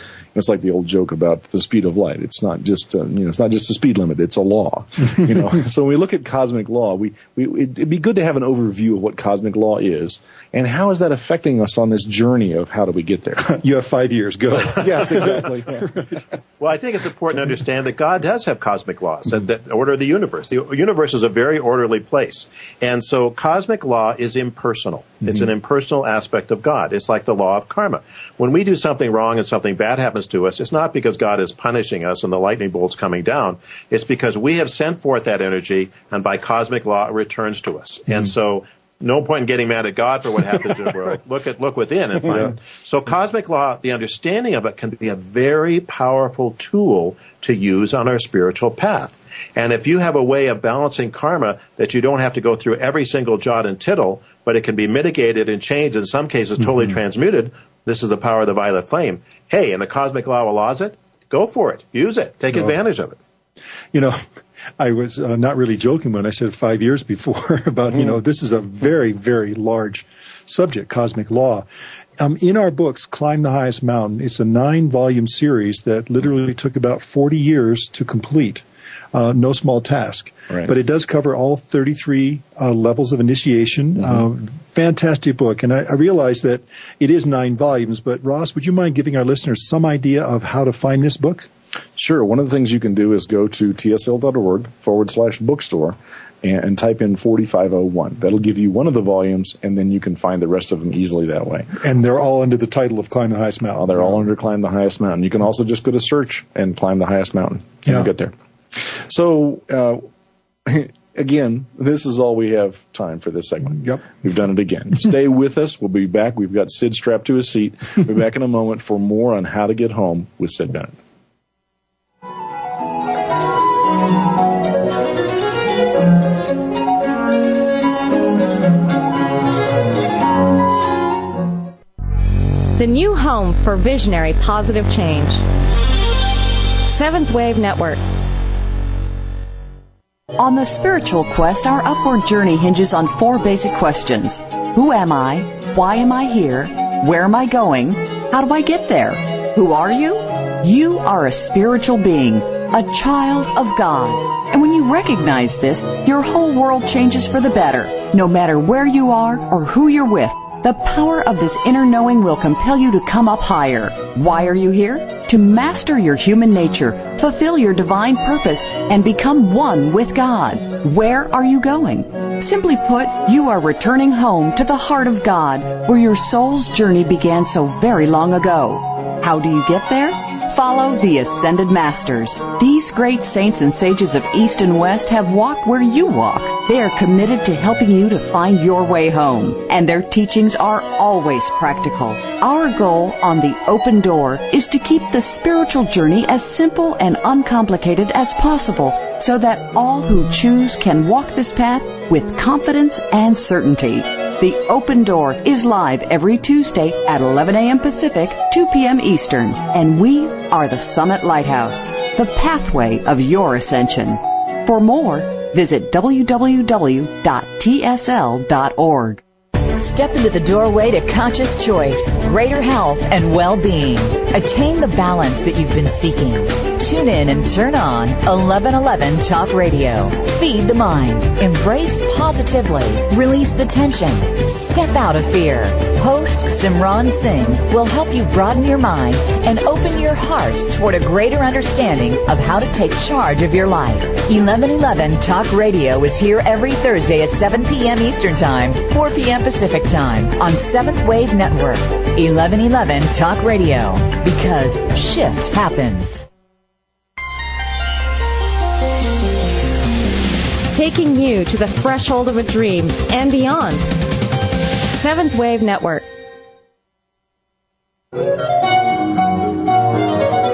It's like the old joke about the speed of light. It's not just uh, you know it's not just a speed limit. It's a law. you know. so when we look at cosmic law, we, we it'd be good to have an overview of what cosmic law is and how is that affecting us on this journey of how do we get there. you have five years. Go. yes, exactly. Yeah. right. Well, I think it's important to understand that God does have cosmic laws, mm-hmm. that, that order of the universe. The universe is a very orderly place, and so cosmic law is impersonal. Mm-hmm. It's an impersonal aspect of God. It's like the law of karma. When we do something wrong and something bad happens to us, it's not because God is punishing us and the lightning bolts coming down. It's because we have sent forth that energy, and by cosmic law, it returns to us. Mm-hmm. And so no point in getting mad at God for what happens in the world. Look at look within and find. Yeah. So cosmic law, the understanding of it can be a very powerful tool to use on our spiritual path. And if you have a way of balancing karma that you don't have to go through every single jot and tittle, but it can be mitigated and changed, in some cases totally mm-hmm. transmuted, this is the power of the violet flame. Hey, and the cosmic law allows it, go for it. Use it. Take advantage of it. You know, I was uh, not really joking when I said five years before about, mm. you know, this is a very, very large subject, cosmic law. Um, in our books, Climb the Highest Mountain, it's a nine volume series that literally took about 40 years to complete. Uh, no small task. Right. But it does cover all 33 uh, levels of initiation. Mm-hmm. Uh, fantastic book. And I, I, realize that it is nine volumes, but Ross, would you mind giving our listeners some idea of how to find this book? Sure. One of the things you can do is go to tsl.org forward slash bookstore and, and, type in 4501. That'll give you one of the volumes, and then you can find the rest of them easily that way. And they're all under the title of Climb the Highest Mountain. Oh, they're all under Climb the Highest Mountain. You can also just go to search and Climb the Highest Mountain, and yeah. you'll get there. So, uh, again, this is all we have time for this segment. Yep. We've done it again. Stay with us. We'll be back. We've got Sid strapped to his seat. We'll be back in a moment for more on how to get home with Sid Bennett. The new home for visionary positive change. Seventh Wave Network. On the spiritual quest, our upward journey hinges on four basic questions. Who am I? Why am I here? Where am I going? How do I get there? Who are you? You are a spiritual being, a child of God. And when you recognize this, your whole world changes for the better, no matter where you are or who you're with. The power of this inner knowing will compel you to come up higher. Why are you here? To master your human nature, fulfill your divine purpose, and become one with God. Where are you going? Simply put, you are returning home to the heart of God, where your soul's journey began so very long ago. How do you get there? Follow the Ascended Masters. These great saints and sages of East and West have walked where you walk. They are committed to helping you to find your way home, and their teachings are always practical. Our goal on the open door is to keep the spiritual journey as simple and uncomplicated as possible so that all who choose can walk this path with confidence and certainty. The Open Door is live every Tuesday at 11 a.m. Pacific, 2 p.m. Eastern, and we are the Summit Lighthouse, the pathway of your ascension. For more, visit www.tsl.org. Step into the doorway to conscious choice, greater health, and well-being. Attain the balance that you've been seeking. Tune in and turn on 1111 Talk Radio. Feed the mind. Embrace positively. Release the tension. Step out of fear. Host Simran Singh will help you broaden your mind and open your heart toward a greater understanding of how to take charge of your life. 1111 Talk Radio is here every Thursday at 7 p.m. Eastern Time, 4 p.m. Pacific Time on Seventh Wave Network. 1111 Talk Radio. Because shift happens. Taking you to the threshold of a dream and beyond. Seventh Wave Network.